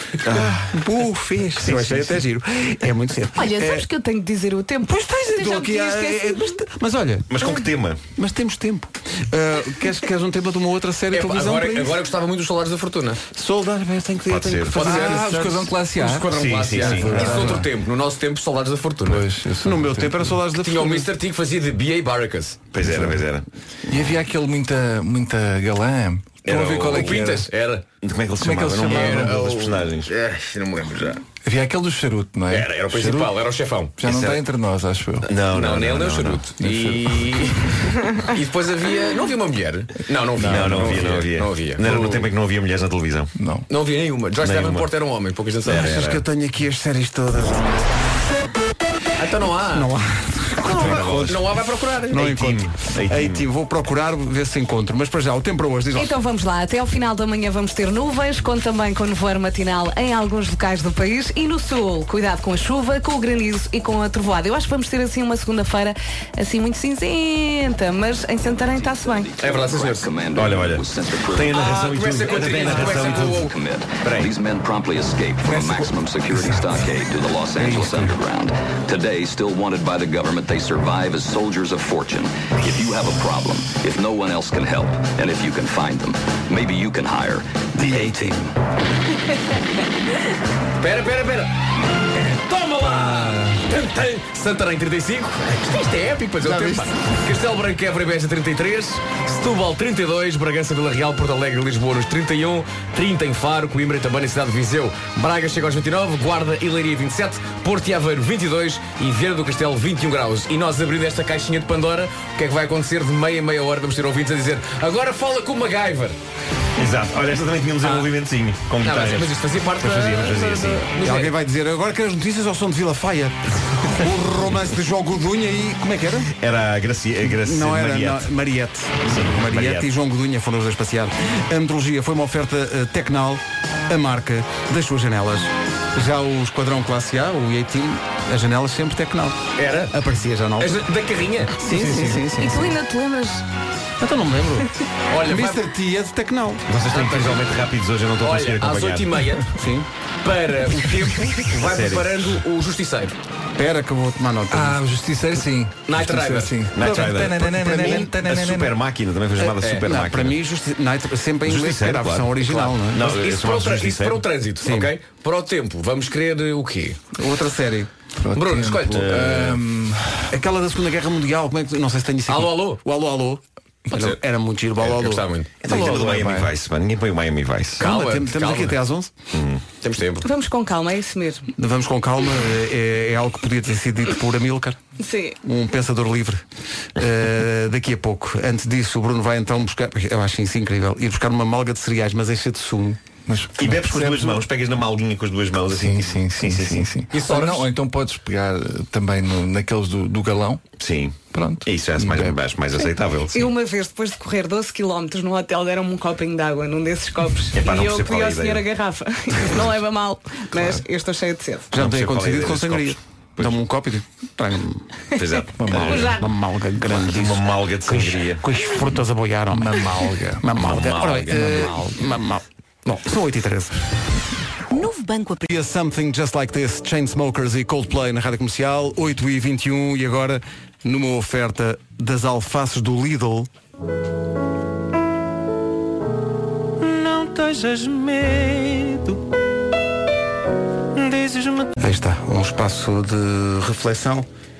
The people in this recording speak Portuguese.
Pô, fez. Sim, eu achei até giro. É muito cedo. Olha, sabes que eu tenho de dizer o tempo. Pois estás, Estou aqui a- é- mas, mas olha, Mas com que tema? mas temos tempo. Eh, queres, queres um tema de uma outra série É, de pá, televisão? agora, para isso? Ah? agora eu gostava muito dos salários da fortuna. Soldar, eu tenho que, eu Pode tenho ser. que Pode fazer. ser. Ah, Ah, o esquadrão classe A. Os quadrão Sim, classe sim, A. sim. Isso no outro tempo. No nosso tempo, salários da fortuna. Pois, eu sou No meu muito- tempo era soldares da Tinha o Fortuna. Mr. T que fazia de B.A. Barracas. Pois era, pois era. E havia aquele muita, muita galã. Estão Era a ver qual é O que era? Pintas? Era. Como é que ele se Como é chamava? que ele se não me lembro chamava? o nome das personagens. Ai, Não me lembro já. Havia aquele do charuto, não é? Era, era o principal, era o chefão. Já não Esse está era- entre nós, acho eu. Não, Não, não, nem ele nem o não, não. charuto. E... e depois havia. Não havia uma mulher? Não, não havia. Não, não havia, não havia. Não havia. Não era no Não- tempo em que não havia mulheres na televisão. Não. Não havia nenhuma. Joyce Nenhuma. Davenport era um homem, poucas gente sabe. Achas que eu tenho aqui as séries todas? é. Ah, Então não há. Não há. Não há, vai procurar. Não A-Team. encontro. A-Team. Aí tive, vou procurar, ver se encontro. Mas para já, o tempo para hoje, diz lá. Então vamos lá, até ao final da manhã vamos ter nuvens, com também com nevoeiro matinal em alguns locais do país e no sul, cuidado com a chuva, com o granizo e com a trovoada. Eu acho que vamos ter assim uma segunda-feira assim muito cinzenta, mas em Santarém está-se bem. É verdade, sim, senhor. Olha, olha. Tem a narração Ah, e tudo. começa com Tem a trilhos, narração e começa tudo. com- Peraí. These men promptly escaped from a maximum security stockade to the Los Angeles underground. Today, still wanted by the government, they survive as soldiers of fortune. If you have a problem, if no one else can help, and if you can find them, maybe you can hire the A-Team. Pera, pera, pera. Toma lá! Tantã. Santarém 35. Isto, isto é épico, pois é o tempo. Castelo Branco, Évora e Beja 33. Setúbal 32. Bragança, Vila Real, Porto Alegre, e Lisboa nos 31. 30 em Faro, Coimbra e também na cidade de Viseu. Braga chega aos 29. Guarda e Leiria 27. Porto e Aveiro 22. E Vieira do Castelo 21 graus. E nós abrindo esta caixinha de Pandora, o que é que vai acontecer de meia a meia hora? Vamos ter ouvintes a dizer agora fala com o MacGyver. Exato. Olha, esta também tínhamos um movimentozinho. Com Não, mas, guitarras. mas isto fazia parte Pois fazia, Tá mas fazia, da- da- sim. do E alguém género. vai dizer, agora quero as notícias ao som de Vila Faia. o romance de João Godunha e. Como é que era? Era a Gracia, a Gracia Não era Mariette. não, Mariette. Sim, Mariette. Mariette. e João Godunha foram os dois passear. A metrologia foi uma oferta eh, Tecnal, a marca das suas janelas. Já o esquadrão classe A, o A-Team, as janelas sempre Tecnal. Era? Aparecia já na altura. Da carrinha? Sim, sim, sim. sim, E tu sim. ainda te lembras? Então não me lembro. Olha, Mr. T é de Tecnal. Vocês estão incrivelmente rápidos hoje, eu não estou a conseguir Olha, acompanhar. às 8h30, para o tempo, vai Sério? preparando o justiceiro. Espera que eu vou tomar nota. Ah, o Justiceiro sim. Night Justiceiro, Rider. sim. Night Rider. Para mim, a super máquina também foi chamada É, super não, máquina. Para mim, justi- Night- sempre em inglês, Justiceiro, era a versão claro. original, Claro. não é? Não, eu Isso para, o chamava-se tra- isso justiceiro. para o trânsito, Sim. ok? Para o tempo, vamos querer eh, o quê? Outra série. Bruno, escolhe tu. eh, Aquela da Segunda Guerra Mundial, como é que tu- Não sei se tenho isso aqui. Alô, alô? O alô, alô. Pode Era, ser. era muito giro, o alô, Eu alô. gostava muito. Então, Alô, ninguém alô, do Miami vai. Vice, pá. Ninguém põe o Miami Vice. Calma, Calma, temos, temos calma. aqui até às 11. Temos tempo. Vamos com calma, é isso mesmo. Vamos com calma, é, é algo que podia ter sido dito por Amilcar. Sim. um pensador livre uh, daqui a pouco. Antes disso, o Bruno vai então buscar, eu acho isso incrível, ir buscar uma malga de cereais, mas encha de sumo. Mas, E bebes com as percebes duas o- mãos, pegas na malguinha com as duas mãos assim. Sim, sim, sim, sim, sim. E Ou sobras? não, ou então podes pegar eh, também no- naqueles do, do galão. Sim. Pronto. É Isso é mais, mais, mais aceitável. sim. Eu uma vez, depois de correr 12 km no hotel, deram-me um copinho de água num desses copos. Epá, não e eu percebo pedi qual é ao a senhor a ideia. garrafa. Isso não leva mal, mas eu estou cheia de sede. Já me tem percebo qual é a acontecido ideia com desses sangria. copos. Pois. Dá-me um copo e digo, traga-me Pois é. Já. uma malga grande. Uma malga de sangria. Com as frutas a boiar, homem. Uma malga. Uma malga. Ora bem, eh, uma malga. Bom, são 8 e 13. Novo banco a E a Something Just Like This, Chainsmokers e Coldplay na Rádio Comercial, 8 e 21 e agora numa oferta das alfaces do Lidl. Não tejas medo. Dizes-me Aí está, um espaço de reflexão